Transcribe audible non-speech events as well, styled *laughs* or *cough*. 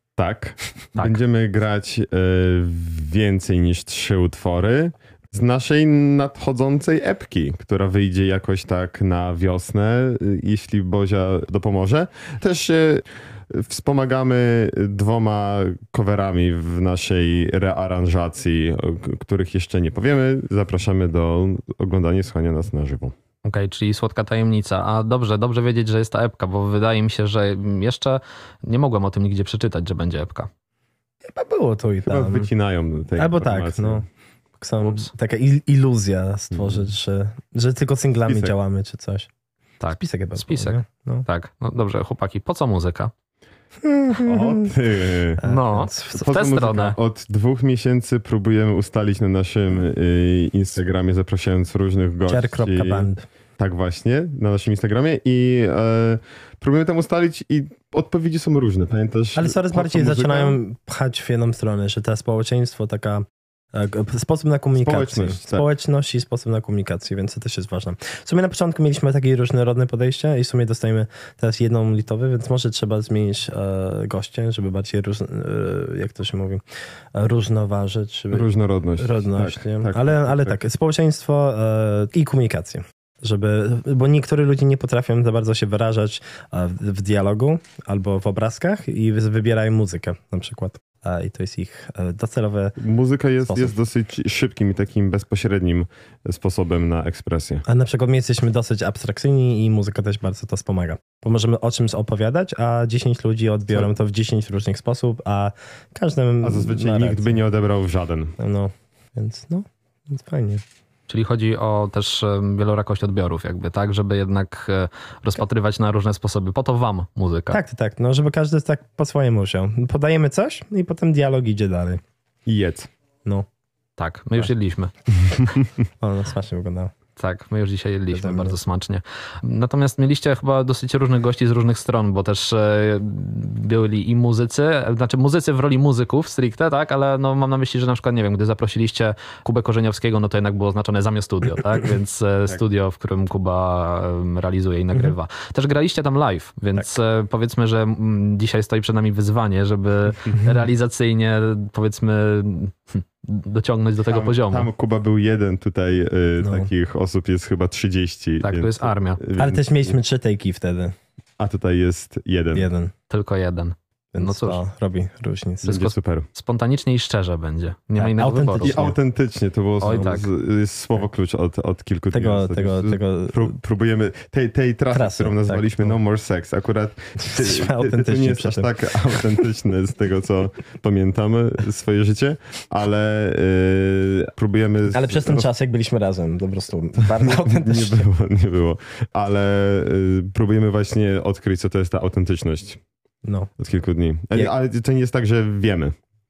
Tak. Tak. Będziemy grać y, więcej niż trzy utwory z naszej nadchodzącej epki, która wyjdzie jakoś tak na wiosnę, y, jeśli Bozia dopomoże. Też się wspomagamy dwoma coverami w naszej rearanżacji, o k- których jeszcze nie powiemy. Zapraszamy do oglądania i słuchania nas na żywo. Okej, czyli słodka tajemnica. A dobrze, dobrze wiedzieć, że jest ta epka, bo wydaje mi się, że jeszcze nie mogłem o tym nigdzie przeczytać, że będzie epka. Chyba było to i Chyba tam. wycinają te Tak. Albo tak, informacje. no. Są, Ups. taka il- iluzja stworzyć, że, że tylko singlami Mm. Spisek. działamy czy coś. Tak. Spisek chyba. było, Spisek. nie? no. Tak, no dobrze, chłopaki, po co muzyka? O ty. Tak, No. więc w- W tę muzyka? stronę. Od dwóch miesięcy próbujemy ustalić na naszym y, Instagramie, zapraszając różnych gości. Cier.band. Tak właśnie, na naszym Instagramie i e, próbujemy tam ustalić i odpowiedzi są różne, pamiętasz? Ale coraz po co bardziej muzyka? zaczynają pchać w jedną stronę, że to społeczeństwo, taka e, sposób na komunikację. Społeczność, tak. Społeczność i sposób na komunikację, więc to też jest ważne. W sumie na początku mieliśmy takie różnorodne podejście i w sumie dostajemy teraz jedną litowy, więc może trzeba zmienić e, goście, żeby bardziej, róż, e, jak to się mówi, e, różnoważyć. Żeby, Różnorodność. Rodność, Tak, nie? tak, ale, tak, ale tak. tak, społeczeństwo e, i komunikację. Żeby, bo niektórzy ludzie nie potrafią za bardzo się wyrażać e, w- w dialogu albo w obrazkach i wy- wybierają muzykę na przykład. E, I to jest ich e, docelowe. Muzyka jest, Sposób. jest dosyć szybkim i takim bezpośrednim sposobem na ekspresję. A na przykład my jesteśmy dosyć abstrakcyjni i muzyka też bardzo to wspomaga. Bo możemy o czymś opowiadać, a 10 ludzi Tak. odbiorą to w 10 różnych sposób, a każdy A zazwyczaj nikt by nie odebrał w żaden. No, więc no, więc fajnie. Czyli chodzi o też em, wielorakość odbiorów, jakby, tak, żeby jednak e, rozpatrywać na różne sposoby. Po to wam muzyka. Tak, tak, no żeby każdy tak po swojemu musiał. Podajemy coś i potem dialog idzie dalej. I jedz. No, tak my już jedliśmy. o, no smacznie wyglądało. Tak, my już dzisiaj jedliśmy Przeze mnie. bardzo smacznie. Natomiast mieliście chyba dosyć różnych gości z różnych stron, bo też e, byli i muzycy, e, znaczy muzycy w roli muzyków stricte, tak, ale no, mam na myśli, że na przykład, nie wiem, gdy zaprosiliście Kubę Korzeniowskiego, no to jednak było oznaczone Zamio Studio, *coughs* tak, więc e, studio, w którym Kuba em, realizuje i nagrywa. Mhm. Też graliście tam live, więc Tak. e, powiedzmy, że mm, dzisiaj stoi przed nami wyzwanie, *laughs* żeby realizacyjnie, powiedzmy, hm, dociągnąć do tego tam, poziomu. Tam Kuba był jeden, tutaj y, No. takich osób jest chyba 30. tak, to więc- jest armia, Ale więc- też mieliśmy trzy take'i wtedy. A tutaj jest jeden. jeden. Jeden. tylko jeden. Więc No no cóż. to robi różnicę. Wszystko- Będzie super. spontanicznie i szczerze będzie. Nie ma Tak, innego wyboru. autentycznie. I autentycznie, to było Oj, z- tak. z- jest słowo klucz od, od kilku Tego, dni. tego, ostatnio. tego. Pró próbujemy tej, tej trasy, Trasy, którą nazwaliśmy tak. No More Sex. Akurat ty, *laughs* Jesteśmy ty, ty, ty autentyczni nie jest przy aż tym. tak *laughs* autentyczny z tego, co pamiętamy swoje życie, ale yy, próbujemy. z- Ale przez ten roz- czas, jak byliśmy razem, po prostu bardzo Nie autentycznie. było, *laughs* nie było. Ale yy, próbujemy właśnie odkryć, co to jest ta autentyczność No, od kilku dni. Ale, Jak- ale to nie jest tak, że wiemy.